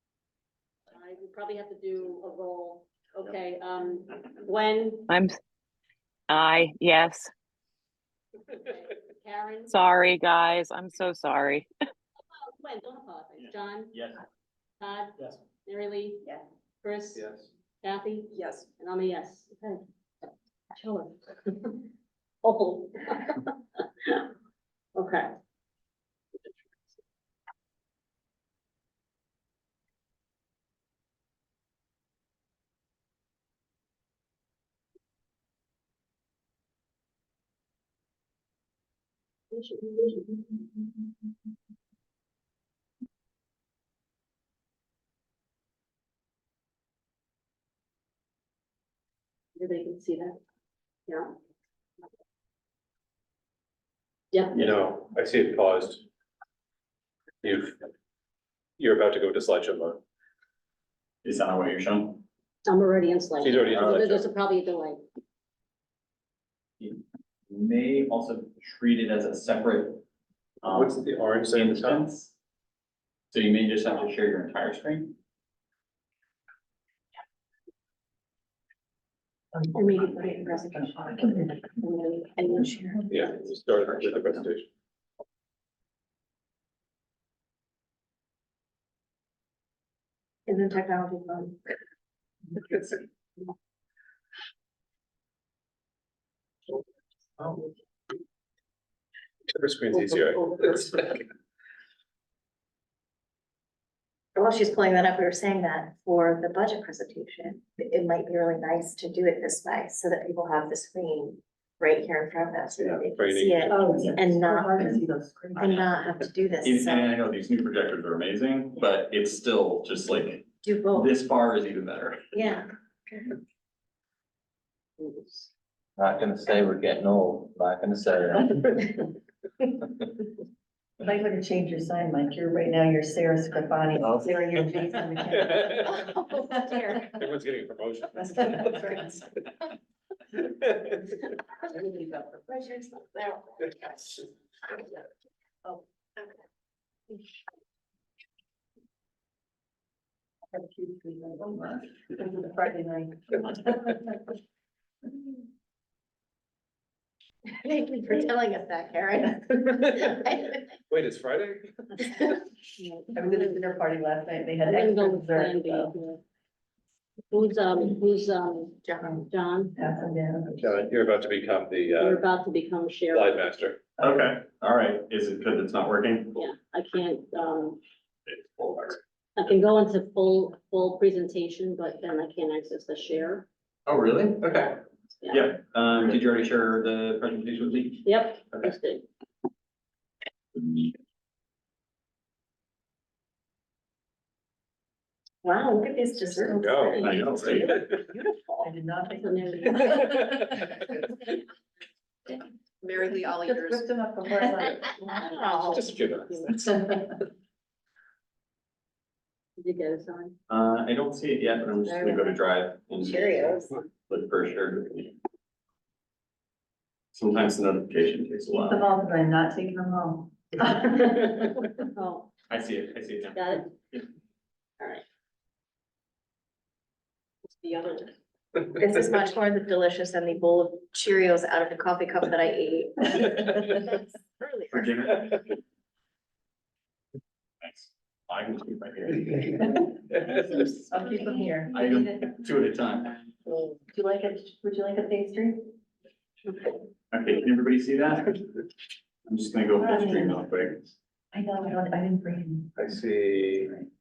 I would probably have to do a roll, okay, um, Gwen, I'm, s- I, yes, okay, Karen? sorry, guys, I'm so sorry. Oh, Gwen, don't apologize, Yeah. John, Yes. Todd, Yes. Mary Lee? Yeah. Chris? Yes. Kathy? Yes. And I'm a yes. Okay. Chiller. Oh. Okay. Everybody can see that? Yeah. Yeah. You know, I see it paused. You've, you're about to go to slideshow mode. Is that not what you're showing? I'm already in slide. She's already in So There's slideshow. a- probably a delay. May also treat it as a separate. um, What's the orange thing at the top? instance. So you may just have to share your entire screen. Yeah, you started with the presentation. Isn't technology fun? Every screen's easier. While she's pulling that up, we were saying that for the budget presentation, it might be really nice to do it this way so that people have the screen right here in front of them, so Yeah, that they can training. see it Oh, yeah. and not, I know. and not have to do this. Even- So And I know these new projectors are amazing, but it's still just like, do Oh. both, this bar is even better. yeah. Not gonna say we're getting old, not gonna say that. Might want to change your sign, Mike. You're, right now, you're Sarah Scrivani, Oh. Sarah, your face on the camera. dear. Everyone's getting a promotion. Friday night. Thank you for telling us that, Karen. Wait, it's Friday? I was at a dinner party last night. They had I'm gonna go extra with plan dessert. B so here. Who's, um, who's, um, John. John? Pass them down. John, Uh, you're about to become You're the about to become uh, sheriff. slide master. Okay, all right. Is it because it's not working? Yeah, I can't, um, It's full bar. I can go into full, full presentation, but then I can't access the share. Oh, really? Okay. Yeah. Yeah, um, did you already share the presentation with me? Yep, Okay. that's good. Oh, Wow, look at these desserts. Go. I know, right? I did not think. Mary Lee, all Just whipped them up before I Wow. Just a few minutes. left. Did you get us on? Uh, I don't see it yet, but I'm just gonna go to drive and Cheerios. look for sure. Sometimes the notification takes a Eat them while. all, but I'm not taking them home. Oh, I see it, I see it now. got it? Yeah. All right. What's the other? one? This is much more delicious than the bowl of Cheerios out of the coffee cup that I ate. For dinner. Thanks. I can keep my hand. I'll keep them here. I go two at a time. Would you like a, would you like a pastry? Okay, can everybody see that? I'm just gonna go full screen real quick. I know, I don't, I didn't bring. I see